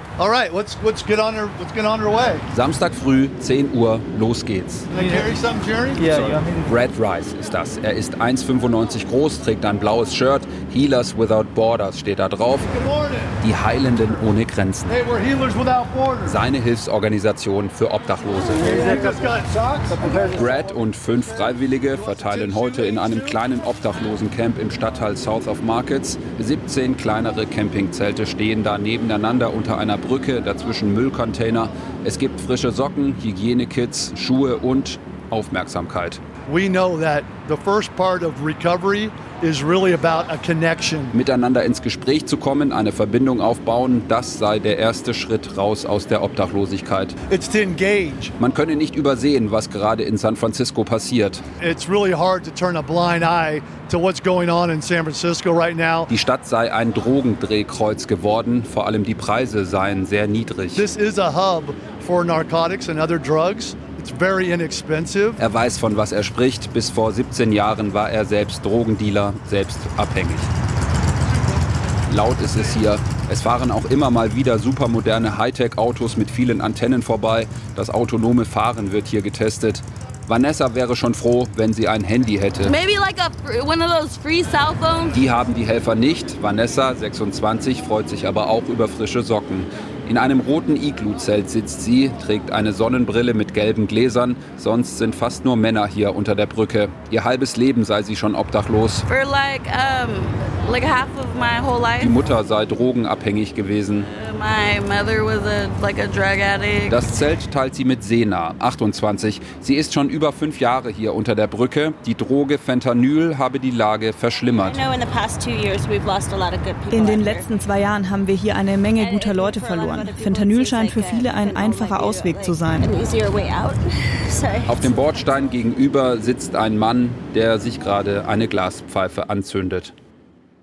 All right, let's let's get on our let's get on our way. Samstag früh, 10 Uhr, los geht's. Carry something, Jerry? Yeah, Brad Rice ist das. Er ist 1,95 groß, trägt ein blaues Shirt. Healers Without Borders steht da drauf. Die Heilenden ohne Grenzen. Hey, we're Healers Without Borders. Seine Hilfsorganisation für Obdachlose. Brad und fünf Freiwillige verteilen heute in einem kleinen Obdachlosencamp im Stadtteil South of Markets. 17 kleinere Campingzelte stehen da nebeneinander unter einer Brücke, dazwischen Müllcontainer. Es gibt frische Socken, Hygienekits, Schuhe und Aufmerksamkeit. We know that the first part of recovery is really about a connection. Miteinander ins Gespräch zu kommen, eine Verbindung aufbauen, das sei der erste Schritt raus aus der Obdachlosigkeit. It's to engage. Man könne nicht übersehen, was gerade in San Francisco passiert. It's really hard to turn a blind eye to what's going on in San Francisco right now. Die Stadt sei ein Drogendrehkreuz geworden, vor allem die Preise seien sehr niedrig. This is a hub for narcotics and other drugs. Er weiß, von was er spricht. Bis vor 17 Jahren war er selbst Drogendealer, selbst abhängig. Laut ist es hier. Es fahren auch immer mal wieder supermoderne Hightech-Autos mit vielen Antennen vorbei. Das autonome Fahren wird hier getestet. Vanessa wäre schon froh, wenn sie ein Handy hätte. Like die haben die Helfer nicht. Vanessa, 26, freut sich aber auch über frische Socken. In einem roten Iglu-Zelt sitzt sie, trägt eine Sonnenbrille mit gelben Gläsern. Sonst sind fast nur Männer hier unter der Brücke. Ihr halbes Leben sei sie schon obdachlos. Like, um Die Mutter sei drogenabhängig gewesen. Das Zelt teilt sie mit Sena, 28. Sie ist schon über fünf Jahre hier unter der Brücke. Die Droge Fentanyl habe die Lage verschlimmert. In den letzten zwei Jahren haben wir hier eine Menge guter Leute verloren. Fentanyl scheint für viele ein einfacher Ausweg zu sein. Auf dem Bordstein gegenüber sitzt ein Mann, der sich gerade eine Glaspfeife anzündet.